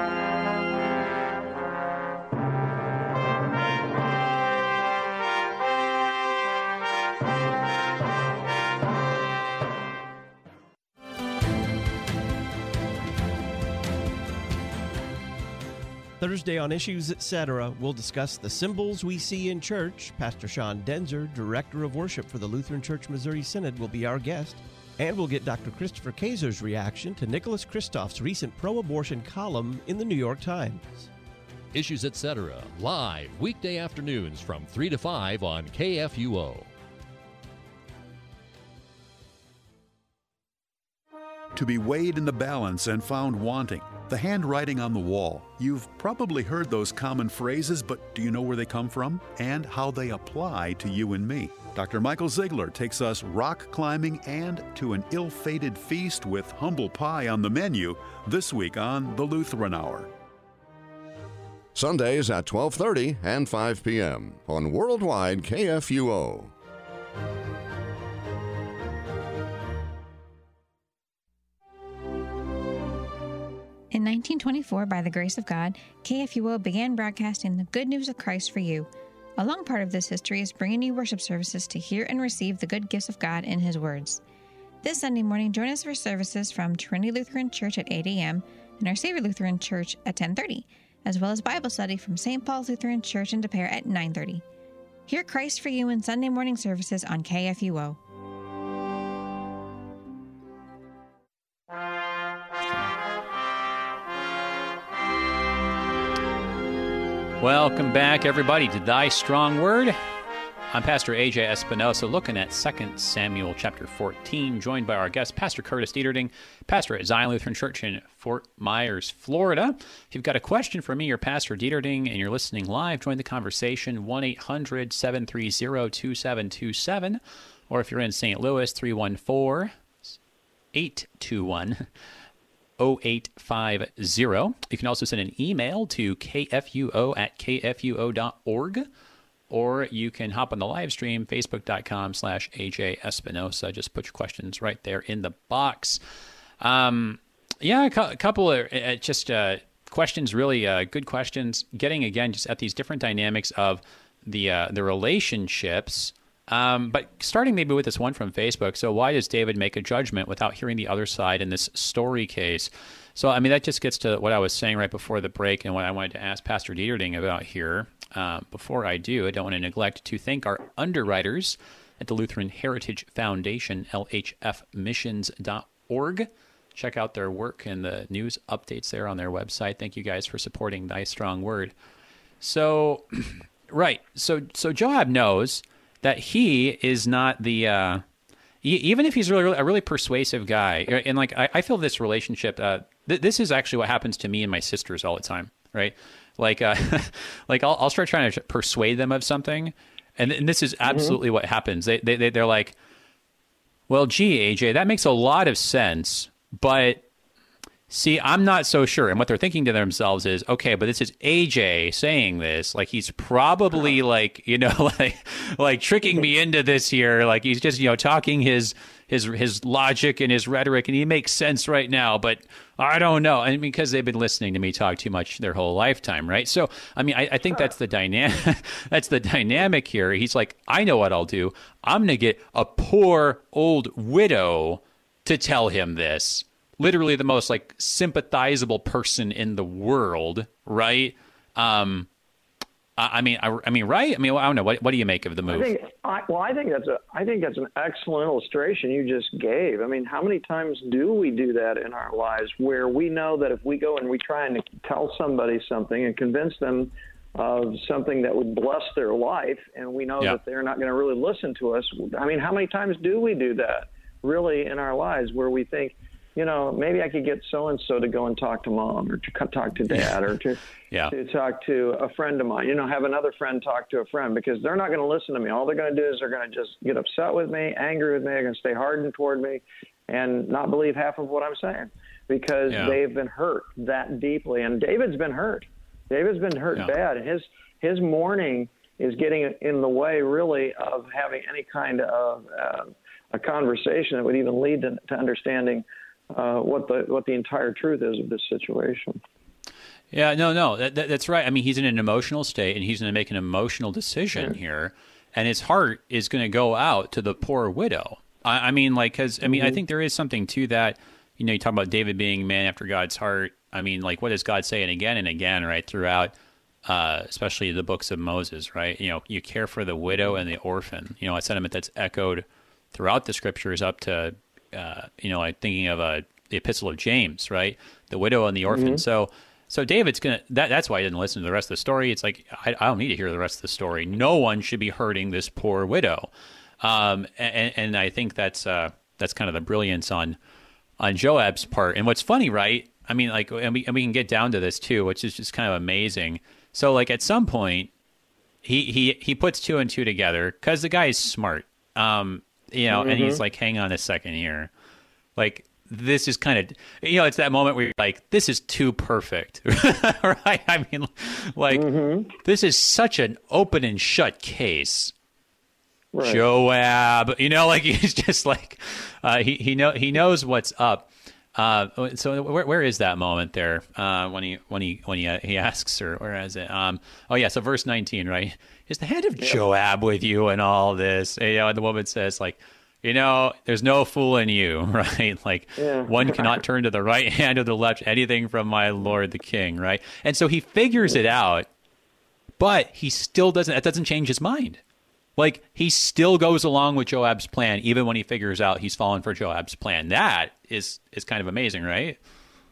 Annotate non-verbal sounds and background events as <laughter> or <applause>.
Thursday on Issues Etc., we'll discuss the symbols we see in church. Pastor Sean Daenzer, Director of Worship for the Lutheran Church Missouri Synod, will be our guest. And we'll get Dr. Christopher Kaczor's reaction to Nicholas Kristof's recent pro abortion column in the New York Times. Issues Etc., live weekday afternoons from 3 to 5 on KFUO. To be weighed in the balance and found wanting. The handwriting on the wall. You've probably heard those common phrases, but do you know where they come from and how they apply to you and me? Dr. Michael Zeigler takes us rock climbing and to an ill fated feast with humble pie on the menu this week on the Lutheran Hour. Sundays at 12:30 and 5 p.m. on Worldwide KFUO. In 1924, by the grace of God, KFUO began broadcasting the good news of Christ for you. A long part of this history is bringing you worship services to hear and receive the good gifts of God in His words. This Sunday morning, join us for services from Trinity Lutheran Church at 8 a.m. and our Savior Lutheran Church at 10:30, as well as Bible study from St. Paul's Lutheran Church in De Pere at 9:30. Hear Christ for you in Sunday morning services on KFUO. Welcome back, everybody, to Thy Strong Word. I'm Pastor AJ Espinosa, looking at 2 Samuel chapter 14, joined by our guest, Pastor Curtis Dieterding, pastor at Zion Lutheran Church in Fort Myers, Florida. If you've got a question for me or Pastor Dieterding and you're listening live, join the conversation 1 800 730 2727. Or if you're in St. Louis, 314 821 0850. You can also send an email to kfuo at kfuo.org, or you can hop on the live stream, facebook.com slash AJ Espinosa. Just put your questions right there in the box. Um, yeah, a couple of uh, just uh, questions, really uh, good questions. Getting, again, just at these different dynamics of the, uh, the relationships um, but starting maybe with this one from Facebook. So, why does David make a judgment without hearing the other side in this story case? So, I mean, that just gets to what I was saying right before the break and what I wanted to ask Pastor Dieterding about here. Uh, before I do, I don't want to neglect to thank our underwriters at the Lutheran Heritage Foundation, lhfmissions.org. Check out their work and the news updates there on their website. Thank you guys for supporting Thy Strong Word. So, <clears throat> right. So, so Joab knows that he is not the uh, even if he's really, really, a really persuasive guy and like I, I feel this relationship uh, th- this is actually what happens to me and my sisters all the time right like uh, <laughs> like I'll, I'll start trying to persuade them of something and, and this is mm-hmm. absolutely mm-hmm. what happens they, they they're like well gee aj that makes a lot of sense but See, I'm not so sure. And what they're thinking to themselves is, okay, but this is AJ saying this. Like he's probably uh-huh. like, you know, <laughs> like like tricking me into this here. Like he's just, you know, talking his his his logic and his rhetoric and he makes sense right now, but I don't know. And because they've been listening to me talk too much their whole lifetime, right? So I mean I, I think that's the dynamic <laughs> that's the dynamic here. He's like, I know what I'll do. I'm gonna get a poor old widow to tell him this literally the most like sympathizable person in the world, right? Um, I, I mean, I, I, mean, right? I mean, I don't know. What, what do you make of the move? I think, I, well, I think that's a, I think that's an excellent illustration you just gave. I mean, how many times do we do that in our lives where we know that if we go and we try and tell somebody something and convince them of something that would bless their life, and we know yeah. that they're not going to really listen to us. I mean, how many times do we do that really in our lives where we think, you know, maybe I could get so and so to go and talk to mom or to talk to dad or to <laughs> yeah. to talk to a friend of mine. You know, have another friend talk to a friend because they're not going to listen to me. All they're going to do is they're going to just get upset with me, angry with me. They're going to stay hardened toward me, and not believe half of what I'm saying because yeah. they've been hurt that deeply. And David's been hurt. David's been hurt yeah. bad, and his his mourning is getting in the way, really, of having any kind of uh, a conversation that would even lead to, to understanding uh, what the what the entire truth is of this situation. Yeah, no, no, that, that, that's right. I mean, he's in an emotional state, and he's going to make an emotional decision yeah. here, and his heart is going to go out to the poor widow. I, I mean, like, because I mean, mm-hmm. I think there is something to that. You know, you talk about David being man after God's heart. I mean, like, what is God saying again and again, right, throughout, uh, especially the books of Moses, right? You know, you care for the widow and the orphan. You know, a sentiment that's echoed throughout the scriptures up to, uh, you know, like thinking of uh, the Epistle of James, right? The widow and the orphan. Mm-hmm. So, so David's gonna. That, that's why I didn't listen to the rest of the story. It's like I, I, don't need to hear the rest of the story. No one should be hurting this poor widow. Um, and, and I think that's uh, that's kind of the brilliance on on Joab's part. And what's funny, right? I mean, like, and we and we can get down to this too, which is just kind of amazing. So, like, at some point, he he he puts two and two together because the guy is smart. Um, you know, mm-hmm. and he's mm-hmm. like, hang on a second here, like. This is kind of, you know, it's that moment where you're like, this is too perfect, <laughs> right? I mean, like, mm-hmm. this is such an open and shut case right. Joab. You know, like <laughs> he's just like uh, he he know he knows what's up. Uh, so where where is that moment there uh, when he when he when he uh, he asks her where is it? Um, oh yeah, so verse nineteen, right? Is the hand of Joab with you and all this? And, you know, and the woman says like. You know, there's no fool in you, <laughs> right? Like yeah. one cannot turn to the right <laughs> hand or the left anything from my lord the king, right? And so he figures it out, but he still doesn't. That doesn't change his mind. Like he still goes along with Joab's plan, even when he figures out he's fallen for Joab's plan. That is is kind of amazing, right?